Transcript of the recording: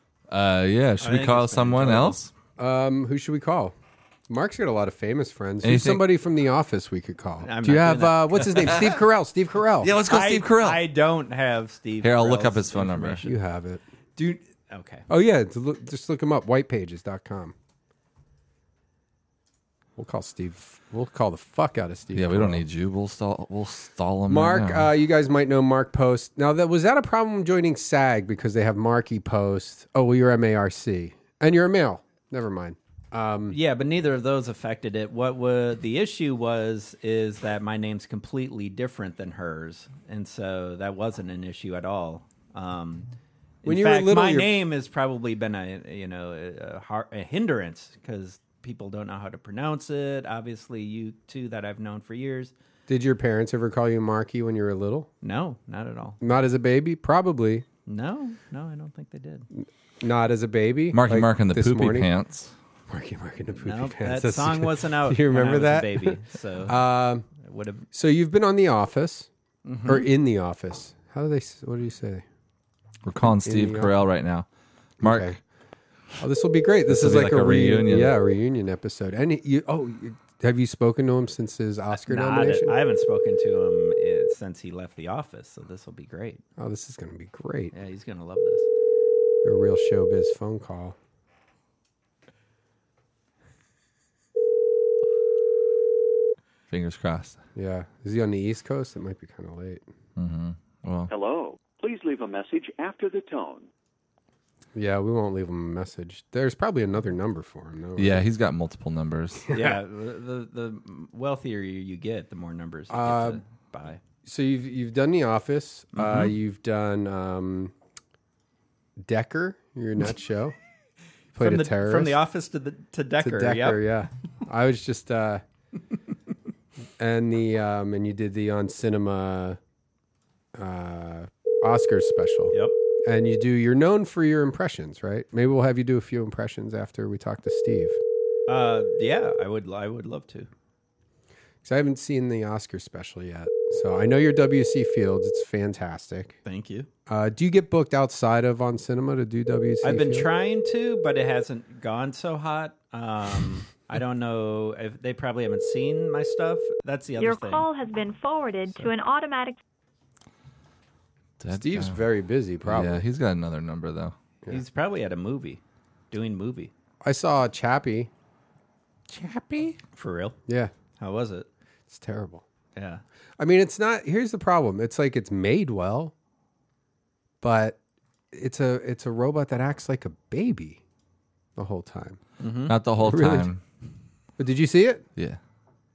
Uh, yeah. Should we think call it's been someone enjoyable. else? Um, who should we call? Mark's got a lot of famous friends. Who's Anything- somebody from The Office we could call? I'm Do you not have doing uh, what's his name? Steve Carell. Steve Carell. Yeah, let's go, I- Steve Carell. I don't have Steve. Here, I'll look Carell's up his phone number. you have it. Dude, okay. Oh yeah, it's- look- just look him up. Whitepages.com. We'll call Steve. We'll call the fuck out of Steve. Yeah, we don't Carell. need you. We'll stall. We'll stall him. Mark, right now. uh, you guys might know Mark Post. Now, that was that a problem joining SAG because they have Marky Post? Oh, well, you're M A R C, and you're a male. Never mind. Yeah, but neither of those affected it. What wa the issue was is that my name's completely different than hers, and so that wasn't an issue at all. Um, in When you were fact, little, my your- name has probably been a you know a, a, har- a hindrance because people don't know how to pronounce it. Obviously, you two that I've known for years, Did your parents ever call you Marky when you were little? no, not at all. Not as a baby, probably. No, no, I don't think they did. Not as a baby. Marky like Mark in the this poopy morning. pants. Marky Mark in the poopy No, pants. that That's- song wasn't out. You when I remember was a that? baby? So Um, it would have so you've been on The Office, Mm-hmm. or in The Office? How do they? s- What do you say? We're calling Steve the- Carell right now. Mark, Okay. Oh, this will be great. This, This is will be like, like a, a reunion. reunion. Yeah, a reunion episode. And you, oh, you- have you spoken to him since his Oscar Nah, I nomination? didn't- I haven't spoken to him eh, since he left the office, so this will be great. oh, this is going to be great. Yeah, he's gonna love this. A real showbiz phone call. fingers crossed. Yeah. Is he on the East Coast? It might be kind of late. Well, Hello. Please leave a message after the tone. Yeah, we won't leave him a message. There's probably another number for him. No? yeah, he's got multiple numbers. Yeah, the, the the wealthier you get, the more numbers you Uh, get to buy. So you've you've done The Office. Mm-hmm. Uh, you've done um, Decker. You're a nut show. You played From a the terrorist. from the office to the to to Decker. yep. Decker, yeah. I was just uh and the um and you did the on cinema uh Oscars special. Yep. And you do you're known for your impressions, right? Maybe we'll have you do a few impressions after we talk to Steve. Uh, yeah, I would I would love to. Cuz I haven't seen the Oscar special yet. So I know your WC Fields, it's fantastic. Thank you. Uh, do you get booked outside of on cinema to do WC? I've been Fields? trying to, but it hasn't gone so hot. Um, I don't know if they probably haven't seen my stuff. That's the other Your thing. call has been forwarded to an automatic Dead Steve's guy. very busy probably. uh, Yeah, he's got another number though. He's probably at a movie, doing movie I saw Chappie. Chappy. for real. Yeah. How was it? It's terrible. Yeah. I mean, it's not. Here's the problem. It's like it's made well, but it's a it's a robot that acts like a baby the whole time. Hmm? Not the whole Really? time. But did you see it? Yeah.